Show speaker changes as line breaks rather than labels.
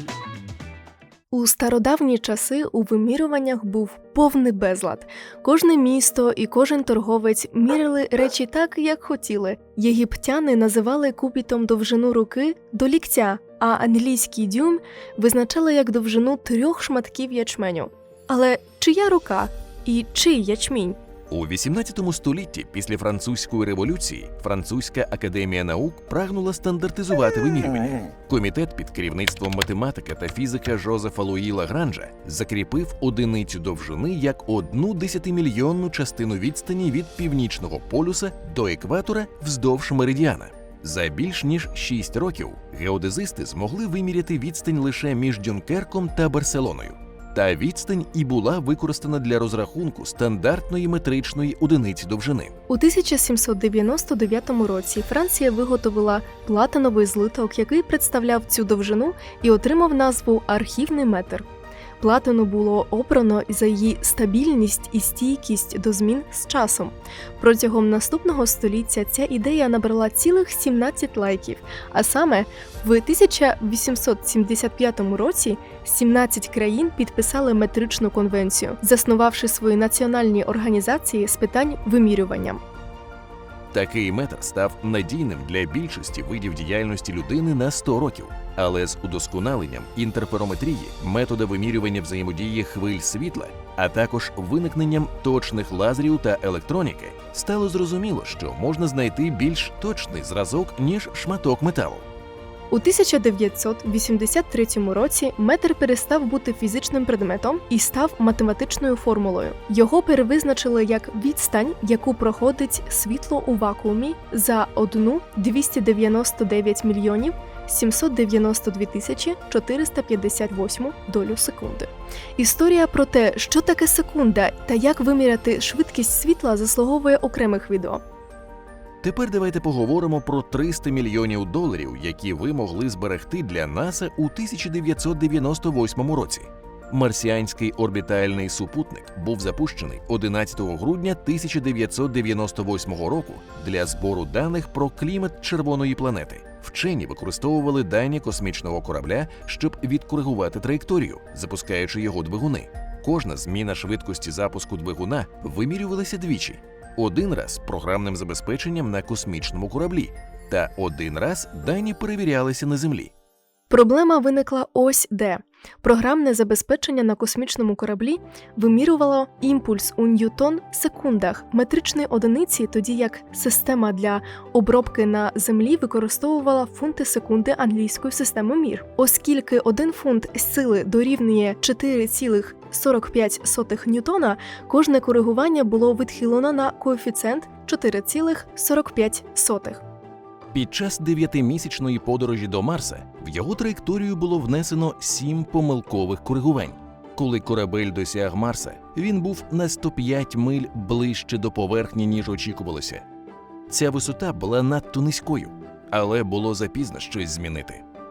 У стародавні часи у вимірюваннях був повний безлад. Кожне місто і кожен торговець міряли речі так, як хотіли. Єгиптяни називали кубітом довжину руки до ліктя, а англійський дюйм визначали як довжину трьох шматків ячменю. Але чия рука і чий ячмінь?
У 18 столітті, після французької революції, Французька академія наук прагнула стандартизувати вимірювання. Комітет під керівництвом математика та фізика Жозефа Луї Лагранжа закріпив одиницю довжини як одну десятимільйонну частину відстані від північного полюса до екватора вздовж меридіана. За більш ніж 6 років геодезисти змогли виміряти відстань лише між Дюнкерком та Барселоною. Та відстань і була використана для розрахунку стандартної метричної одиниці довжини.
У 1799 році Франція виготовила платиновий злиток, який представляв цю довжину і отримав назву архівний метр. Платину було обрано за її стабільність і стійкість до змін з часом. Протягом наступного століття ця ідея набрала цілих 17 лайків, а саме в 1875 році 17 країн підписали метричну конвенцію, заснувавши свої національні організації з питань вимірювання.
Такий метр став надійним для більшості видів діяльності людини на 100 років. Але з удосконаленням інтерферометрії, метода вимірювання взаємодії хвиль світла, а також виникненням точних лазерів та електроніки, стало зрозуміло, що можна знайти більш точний зразок ніж шматок металу.
У 1983 році метр перестав бути фізичним предметом і став математичною формулою. Його перевизначили як відстань, яку проходить світло у вакуумі за одну 299 мільйонів 792 тисячі 458 долю секунди. Історія про те, що таке секунда та як виміряти швидкість світла, заслуговує окремих відео.
Тепер давайте поговоримо про 300 мільйонів доларів, які ви могли зберегти для НАСА у 1998 році. Марсіанський орбітальний супутник був запущений 11 грудня 1998 року для збору даних про клімат червоної планети. Вчені використовували дані космічного корабля, щоб відкоригувати траєкторію, запускаючи його двигуни. Кожна зміна швидкості запуску двигуна вимірювалася двічі: один раз програмним забезпеченням на космічному кораблі, та один раз дані перевірялися на землі.
Проблема виникла ось де. Програмне забезпечення на космічному кораблі вимірювало імпульс у ньютон секундах метричної одиниці, тоді як система для обробки на землі використовувала фунти секунди англійської системи мір. Оскільки один фунт сили дорівнює 4,45 ньютона, кожне коригування було відхилено на коефіцієнт 4,45.
Під час дев'ятимісячної подорожі до Марса в його траєкторію було внесено сім помилкових коригувань. Коли корабель досяг Марса, він був на 105 миль ближче до поверхні, ніж очікувалося. Ця висота була надто низькою, але було запізно щось змінити.